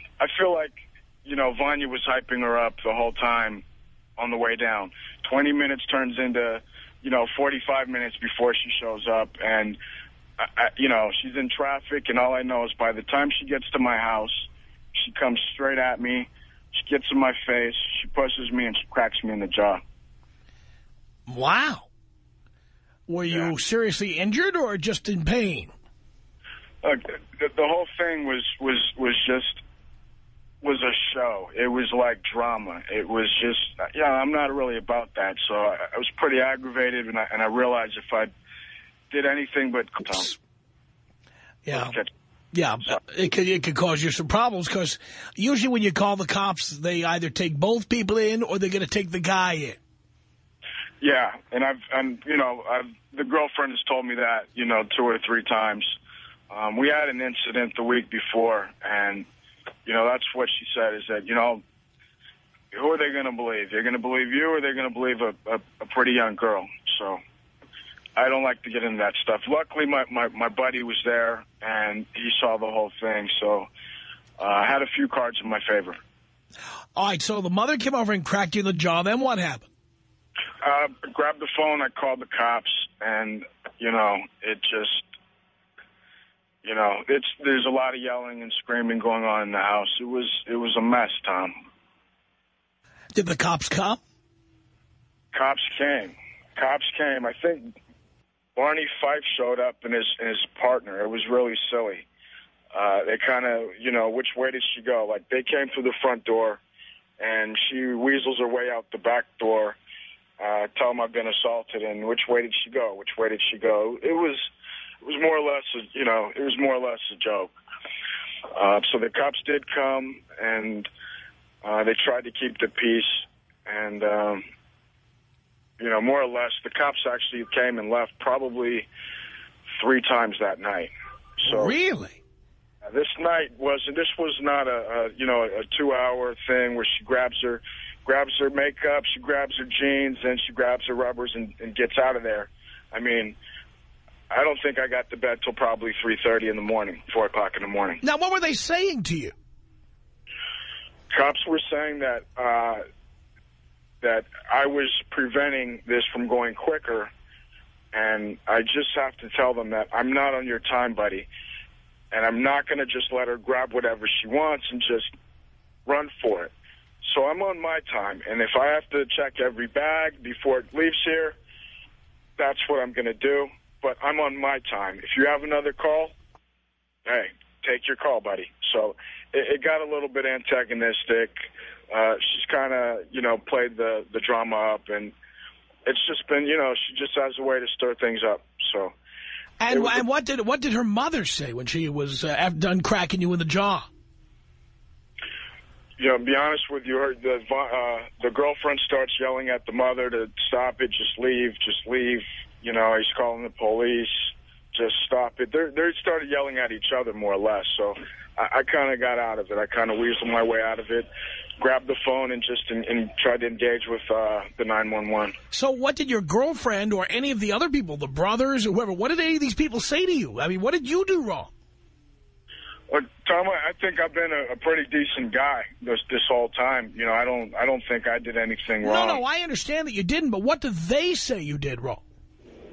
I feel like, you know, Vanya was hyping her up the whole time on the way down. 20 minutes turns into, you know, 45 minutes before she shows up. And, I, I, you know, she's in traffic. And all I know is by the time she gets to my house, she comes straight at me. She gets in my face. She pushes me and she cracks me in the jaw. Wow. Were you Yeah. seriously injured or just in pain? Uh, Look, the, the whole thing was, was, was just, was a show. It was like drama. It was just, yeah, I'm not really about that. So I, I was pretty aggravated, and I, and I realized if I did anything but... Yeah. Yeah, it could, it could cause you some problems because usually when you call the cops, they either take both people in or they're going to take the guy in. Yeah, and I've, and you know, I've, the girlfriend has told me that, you know, two or three times. Um, we had an incident the week before, and, you know, that's what she said is that, you know, who are they going to believe? They're going to believe you or they're going to believe a, a, a pretty young girl. So I don't like to get into that stuff. Luckily, my, my, my buddy was there, and he saw the whole thing, so uh, I had a few cards in my favor. All right, so the mother came over and cracked you in the jaw. Then what happened? Uh, grabbed the phone. I called the cops, and, you know, it just, you know, it's there's a lot of yelling and screaming going on in the house. It was it was a mess, Tom. Did the cops come? Cops came. Cops came. I think Barney Fife showed up and his and his partner. It was really silly. Uh, they kind of, you know, which way did she go? Like they came through the front door, and she weasels her way out the back door. Uh, tell them I've been assaulted, and which way did she go? Which way did she go? It was, it was more or less, a, you know, it was more or less a joke. Uh, so the cops did come, and uh, they tried to keep the peace, and um, you know, more or less, the cops actually came and left probably three times that night. So Really? this night was this was not a, a you know a two hour thing where she grabs her grabs her makeup, she grabs her jeans, then she grabs her rubbers and, and gets out of there. I mean, I don't think I got to bed till probably three thirty in the morning, four o'clock in the morning. Now, what were they saying to you? Cops were saying that uh, that I was preventing this from going quicker, and I just have to tell them that I'm not on your time, buddy, and I'm not going to just let her grab whatever she wants and just run for it. So I'm on my time, and if I have to check every bag before it leaves here, that's what I'm going to do. But I'm on my time. If you have another call, hey, take your call, buddy. So it, it got a little bit antagonistic. Uh, she's kind of, you know, played the, the drama up, and it's just been, you know, she just has a way to stir things up. So, And, was- and what did what did her mother say when she was uh, done cracking you in the jaw? You know, be honest with you, her, the uh, the girlfriend starts yelling at the mother to stop it, just leave, just leave. You know, he's calling the police. Just stop it. They're, they started yelling at each other more or less. So I, I kind of got out of it. I kind of weaseled my way out of it, grabbed the phone and just and, and tried to engage with uh, the 911. So what did your girlfriend or any of the other people, the brothers or whoever, what did any of these people say to you? I mean, what did you do wrong? Look, Tom, I I think I've been a, a pretty decent guy this this whole time. You know, I don't I don't think I did anything wrong. No, no, I understand that you didn't, but what do they say you did wrong?